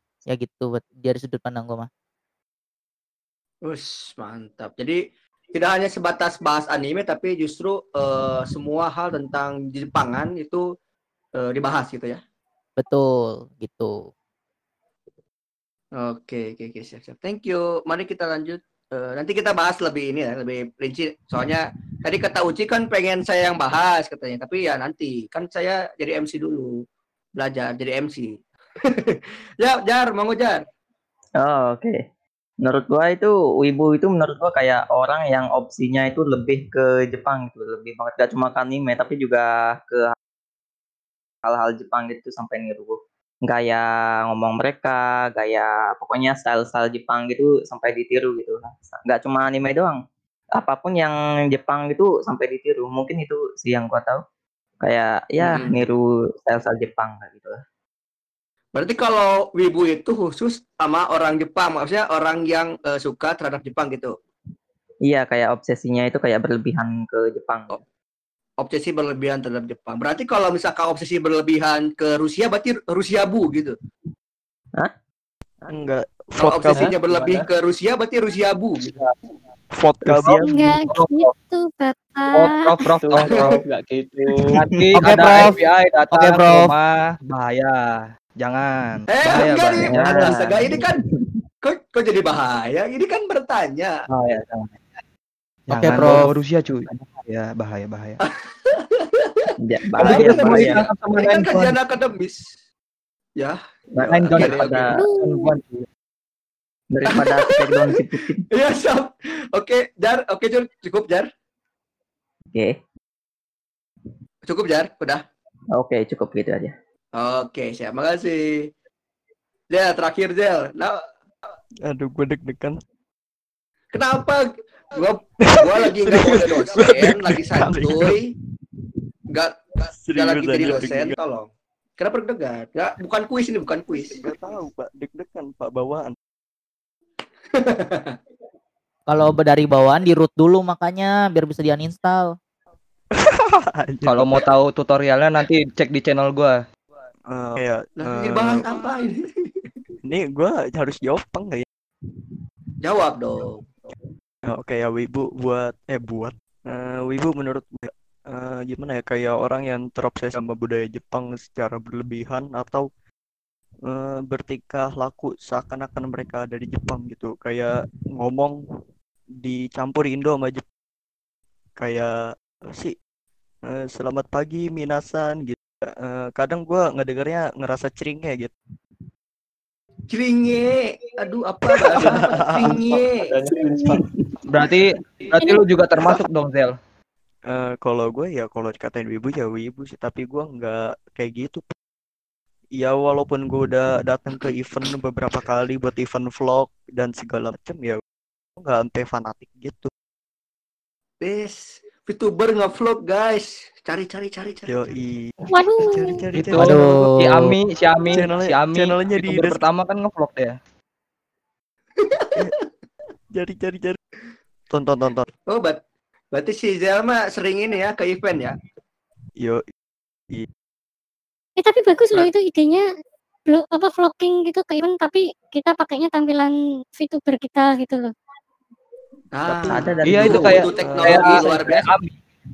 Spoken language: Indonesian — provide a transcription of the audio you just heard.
Ya gitu buat dari sudut pandang gua mah. Us, mantap. Jadi tidak hanya sebatas bahas anime, tapi justru eh, semua hal tentang Jepangan itu eh, dibahas gitu ya. Betul, gitu. Oke, oke, oke, siap, siap. Thank you. Mari kita lanjut. Eh, nanti kita bahas lebih ini ya, lebih rinci. Soalnya tadi kata Uci kan pengen saya yang bahas katanya, tapi ya nanti kan saya jadi MC dulu, belajar jadi MC. ya, Jar, mau Jar. Oh, oke. Menurut gua itu wibu itu menurut gua kayak orang yang opsinya itu lebih ke Jepang gitu, lebih banget gak cuma anime tapi juga ke hal-hal Jepang gitu sampai niru gaya ngomong mereka, gaya pokoknya style-style Jepang gitu sampai ditiru gitu. Nggak cuma anime doang. Apa pun yang Jepang gitu sampai ditiru. Mungkin itu sih yang gua tahu. Kayak ya Mm-mm. niru style-style Jepang kayak gitu. Berarti kalau wibu itu khusus sama orang Jepang, maksudnya orang yang eh, suka terhadap Jepang gitu. Iya, kayak obsesinya itu kayak berlebihan ke Jepang. Oh. Obsesi berlebihan terhadap Jepang. Berarti kalau misalkan obsesi berlebihan ke Rusia, berarti Rusia bu gitu. Hah? Enggak. Kalau obsesinya berlebih ke Rusia berarti Rusia bu. Vodka bu. Enggak gitu, Prof, Bapak. prof, prof, Itu prof, prof. nggak gitu. Nanti ada Prof. FBI datang ke Prof. rumah, bahaya. Jangan. Eh, bahaya, enggak nih. bahaya. Astaga, ini kan kok kok jadi bahaya? Ini kan bertanya. Bahaya, jangan. Oke, Prof. Rusia cuy. Ya, bahaya, bahaya. Ya, Tapi bahaya, kita semua ditangkap sama Ini kan 911. kajian akademis. Ya. Nine gun Oke, daripada oke. daripada take down si Putin. Iya, siap. Oke, Jar. Oke, Jar. Cukup, Jar. Oke, Cukup, Jar. Udah. oke cukup gitu aja. Oke, siap. Makasih. Zel, terakhir, Zel. Nah, Aduh, gue deg-degan. kenapa gua gua lagi nggak jadi dosen, lagi santuy, nggak nggak lagi jadi dosen, tolong. Kenapa deg-degan? Nggak, bukan kuis ini, bukan kuis. Gak tahu, Pak. Deg-degan, Pak. Bawaan. Kalau dari bawaan di root dulu makanya biar bisa di uninstall. Kalau mau tahu tutorialnya nanti cek di channel gua. Eh, kayak Nah, ini bahas apa ini? ini gue harus jawab apa enggak ya? Jawab dong. Eh, Oke ya Wibu buat eh buat Eh, Wibu menurut gue, eh, gimana ya kayak orang yang terobsesi sama budaya Jepang secara berlebihan atau eh, bertingkah laku seakan-akan mereka dari Jepang gitu. Kayak ngomong dicampur Indo sama Jepang kayak sih? Eh, selamat pagi minasan gitu. Eh, kadang gua ngedengarnya ngerasa ceringe gitu Cringe. Aduh, apa? Cringe. Berarti berarti lu juga termasuk dong, Zel. Eh, kalau gue ya kalau dikatain wibu ya wibu sih tapi gua nggak kayak gitu ya walaupun gue udah datang ke event beberapa kali buat event vlog dan segala macam ya gua nggak sampai fanatik gitu Bes, VTuber nge-vlog, guys. Cari cari cari cari. yo i Waduh. cari cari Itu cari Waduh. si Ami, si Ami, Channelnya- si Ami. channelnya di des- pertama kan ngevlog dia. cari cari cari tonton tonton Oh, bat berarti si Zel mah sering ini ya ke event ya. yo Eh tapi bagus loh itu idenya vlog apa vlogging gitu ke event tapi kita pakainya tampilan VTuber kita gitu loh. Ah, Ada dari Iya, itu kayak- teknologi kayak- luar Kayak biasa. Ami.